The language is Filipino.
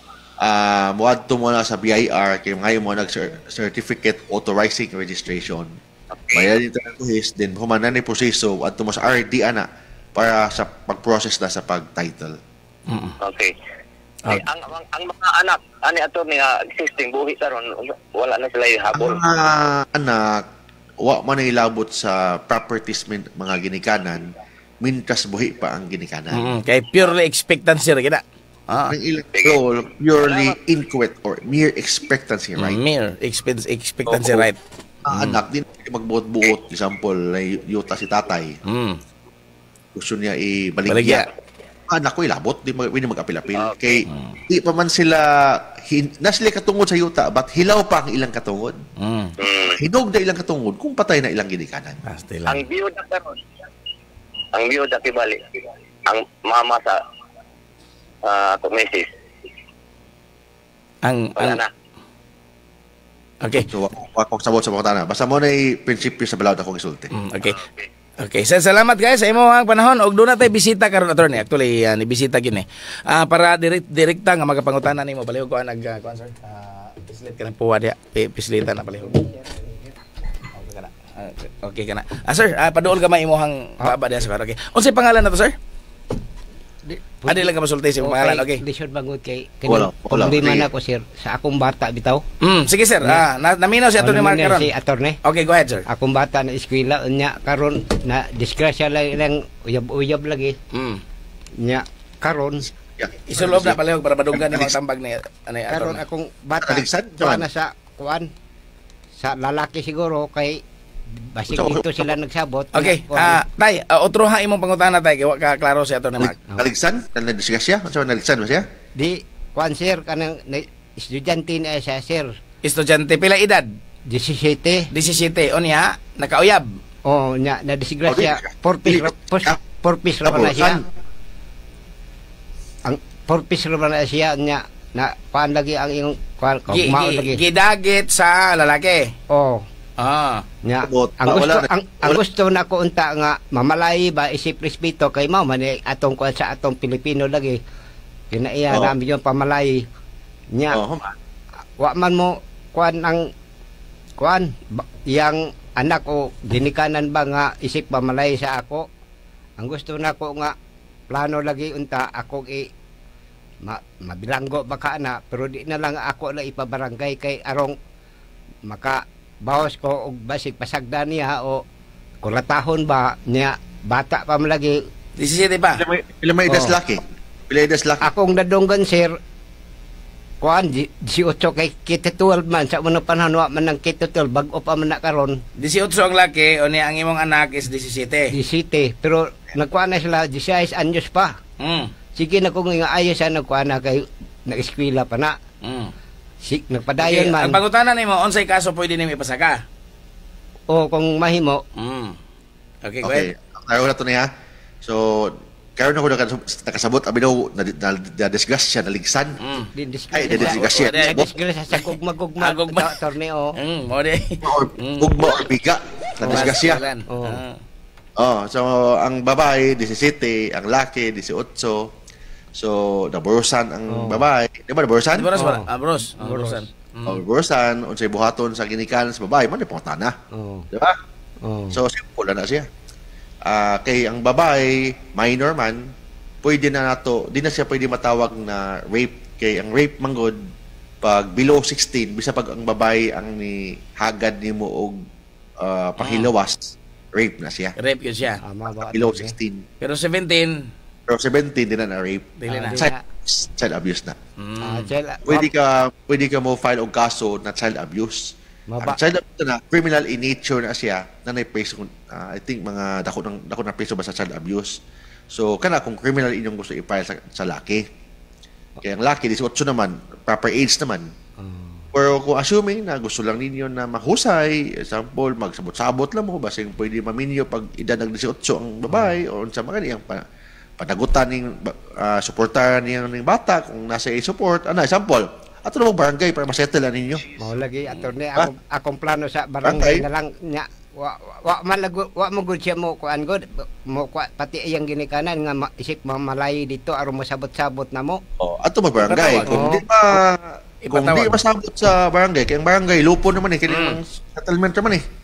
uh, mo mo na sa BIR kay ngayon mo nag certificate authorizing registration. Okay. bayadan dito ng buhis then human na na yung proseso adto mo sa RD ana para sa pag-process na sa pag-title. Okay. Ay, ang, ang, ang mga anak, ani ato nga existing buhi karon wala na sila yung habol. Ang mga anak, wa man ilabot sa properties min, mga ginikanan, mintas buhi pa ang ginikanan. Mm, kay purely expectancy ra gina. Ah. Ang ilang purely inquit or mere expectancy right. Mere expect, expectancy Oo. right. Ang anak, din magbuot-buot. Example, na yuta si tatay. Mm. Gusto niya Baligya. Anak ko ilabot, di mag, di mag-apil-apil. Okay. Kay, di pa man sila, hin, na sila katungod sa yuta, but hilaw pa ang ilang katungod. Mm. Mm. Hinog na ilang katungod kung patay na ilang ginikanan. Basta Ang lang. biyuda karon. Ang biyuda kibali. Ang mama sa uh, misis. Ang, Wala ang na. Okay. So, wak wak sabot sa mga tana. Basta mo na yung prinsipyo sa balawd akong isulti. Mm, okay. Okay, sir, salamat guys sa imo ang panahon. Og doon na tayo bisita karon attorney. Actually, uh, ni bisita gini. Ah, para direct direkta nga magapangutana nimo balihog ko nag uh, kuan sir. Ah, pislit ka ng puwa diya. Pi- Pislita na balihog. Okay kana. Ah, Okay kana. Ah, sir, ah, paduol ka may imong baba diya sa Okay. Unsay pangalan na to, sir? Di lang ka masulti sa pangalan. Okay. Lisod bangod kay wala. problema na ko sir sa akong bata bitaw. Mm, sige sir. Ah, na, naminaw si attorney Mark karon. Si attorney. Okay, go ahead, sir. Akong bata na eskwela nya karon na disgrasya lang lang uyab-uyab lagi Mm. nya karon Yeah. Isulob na palihog para madunggan ni mga tambag ni ano karon akong bata Johan. na sa kuan sa lalaki siguro kay basig So, dito sila nagsabot. Okay, ah, tay, uh, otro ha imong pangutana tay kay wa ka klaro si attorney Mark. Kaligsan? Kan nadisgasya? Ano sa naligsan ba siya? di kuan sir kanang na, estudyante na siya sir. Estudyante pila edad? 17 17 unya nakauyab. Oh, nya na disgrasya. Oh, ah, purpose ra na siya. Ang purpose ra na siya nya na paan lagi ang ko mao gi, lagi. gidagit sa lalaki. Oh, Ah. nya Abot. ang Ah, gusto wala ang, ang wala- gusto na ko unta nga mamalay ba isip respeto kay mao man atong kuan sa atong Pilipino lagi. Kinaiya Oo. namin yung pamalay. Nya Oh, wa man mo kuan ang kuan yang anak ko ginikanan ba nga isip pamalay sa ako ang gusto na ko nga plano lagi unta ako i ma, mabilanggo baka na pero di na lang ako la ipabarangay kay arong maka bawas ko og basig pasagda niya o kulatahon ba niya bata pa man lagi 17 pa. Pila may, pila may edas Oh. laki? Pila edas laki? akong nadunggan sir kuan di 18 kay kita 12 man sa unang panahon wa man ng kita 12 bag-o pa man na karon 18 ang laki unya ang imong anak is 17. di city pero nagkuan na sila 16 anyos pa Mm. sige na kung nga ayos sa nagkuan na kay nag-eskwela pa na Mm. Si Okay, nagpadayon ang man pangutana nimo unsay kaso pwede nimo ipasaka? o kung mahimo Mm. Okay, go Okay. ahead. Tayo na to niya. So, karon ako nakas- nakasabot abi daw na, na, na discuss siya naligsan. Mm. Ay, di disgrasya. Di- disgrasya sa gugma-gugma Ah, gugma. ta- torneo Mm, mo di. Or biga na discuss siya. Oo. Ah. Oh, so ang babae 17, ang laki 18. So, naburusan ang Oh. babae. Di ba naburusan? Di ba ras ba? Oh. Ah, bros. Ah, brosan. Mm. Oh, naburusan unsay buhaton sa ginikanan sa babae, man pangutana. oh Di ba? oh So, simple na siya. Ah, kay ang babae, minor man, pwede na nato, di na siya pwede matawag na rape. Kay ang rape manggod, pag below 16 bisa pag ang babae ang ni hagad nimo og ah, pahilawas rape na siya Rape yun siya. Ba? below attorney? 16 Pero 17, pero 17 din na na rape dili na. Ah, child, child abuse na. Mm. Ah, child, pwede ka pwede ka mo file og kaso na child abuse. Maba- ang child abuse na criminal in nature na siya na na preso ah, I think mga dako ng dako na preso ba sa child abuse. So kana kung criminal inyong gusto i-file sa, sa laki. Kaya ang laki 18 naman proper age naman. Pero kung assuming na gusto lang ninyo na mahusay, example, magsabot-sabot lang mo, basing pwede maminyo pag edad ng 18 ang babae, o unsa man iyang pa, panagutan ning uh, suportahan niyang ning bata kung nasa i-support. Ano, example, ato na barangay para masettle ninyo. Mao lagi attorney Ha? ako akong plano sa barangay na lang nya wa wa malago wa mo gud siya mo kuan gud mo kwa, pati iyang ginikanan nga ma, isip mamalayi dito aron mo sabot-sabot na mo. Oh, ato mo barangay. Ipatawag. Kung di pa kung di masabot sa barangay, ang barangay lupo naman eh, kaya Mm. settlement naman eh.